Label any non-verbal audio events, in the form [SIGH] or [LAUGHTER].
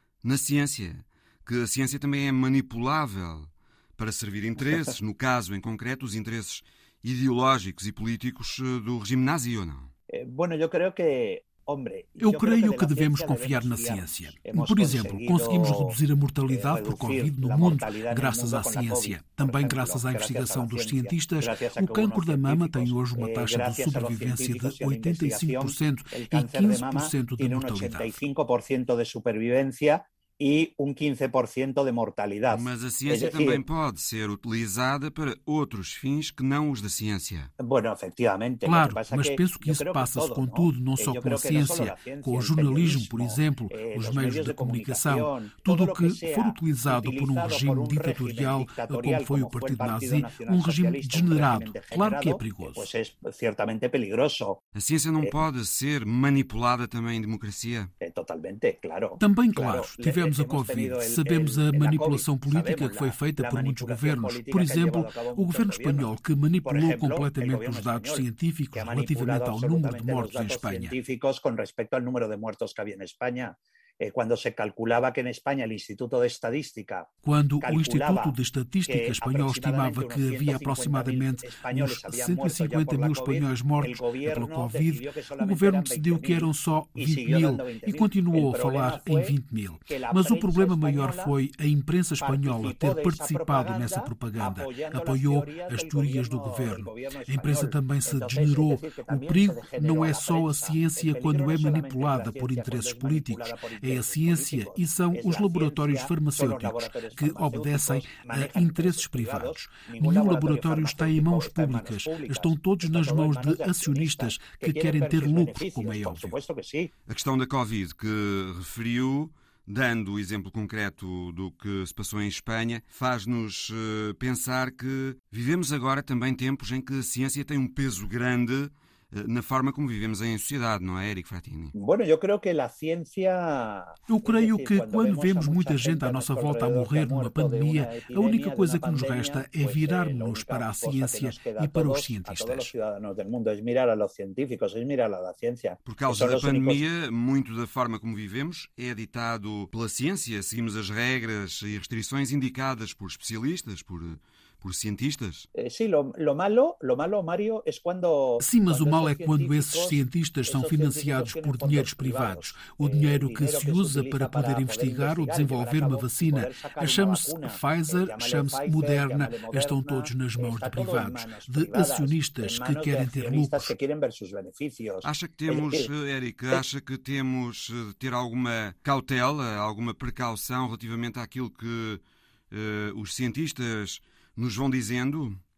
na ciência, que a ciência também é manipulável para servir interesses, [LAUGHS] no caso em concreto, os interesses ideológicos e políticos eh, do regime nazi ou não? Eh, bueno, eu creio que eu creio que devemos confiar na ciência. Por exemplo, conseguimos reduzir a mortalidade por Covid no mundo graças à ciência. Também graças à investigação dos cientistas, o cancro da mama tem hoje uma taxa de sobrevivência de 85% e 15% de mortalidade e um 15% de mortalidade. Mas a ciência também pode ser utilizada para outros fins que não os da ciência. Bueno, efectivamente. Claro, mas que penso que isso passa-se com tudo, não só com a ciência, com o jornalismo, por exemplo, eh, os meios de comunicação, tudo o que for utilizado por um regime ditatorial, como foi o Partido Nazi, um regime degenerado. Claro que é perigoso. certamente peligroso. A ciência não eh, pode ser manipulada também em democracia? Totalmente, claro. Também, claro. Tivemos a Covid, sabemos a manipulação política que foi feita por muitos governos. Por exemplo, o governo espanhol que manipulou completamente os dados científicos relativamente ao número de mortos em Espanha. Espanha. Eh, quando se calculava que em Espanha o Instituto de Estadística quando o Instituto de Estatística espanhol estimava que havia aproximadamente uns 150 mil espanhóis mortos pela Covid, o governo decidiu que eram só 20 mil e continuou a falar em 20 mil. Mas o problema maior foi a imprensa espanhola ter participado nessa propaganda, apoiou as teorias do governo. A imprensa também se degenerou. O perigo não é só a ciência quando é manipulada por interesses políticos é a ciência e são os laboratórios farmacêuticos que obedecem a interesses privados. Nenhum laboratório está em mãos públicas, estão todos nas mãos de acionistas que querem ter lucro, como é óbvio. A questão da Covid que referiu dando o exemplo concreto do que se passou em Espanha, faz-nos eh, pensar que vivemos agora também tempos em que a ciência tem um peso grande na forma como vivemos em sociedade, não é, Eric Fratini? Bueno, eu creio que a ciência. Eu creio que quando vemos muita gente à nossa volta a morrer numa pandemia, a única coisa que nos resta é virarmos para a ciência e para os cientistas. Por causa da pandemia, muito da forma como vivemos é ditado pela ciência. Seguimos as regras e restrições indicadas por especialistas, por por cientistas? Eh, sim, lo, lo, malo, lo malo, Mário, é quando. Sim, mas o mal é quando esses cientistas são financiados por dinheiros privados. O dinheiro que se usa para poder investigar ou desenvolver uma vacina. Chama-se Pfizer, chama-se Moderna, estão todos nas mãos de privados, de acionistas que querem ter lucros. Acha que temos, Eric, acha que temos de eh, ter alguma cautela, alguma precaução relativamente àquilo que uh, os cientistas nos vão dizendo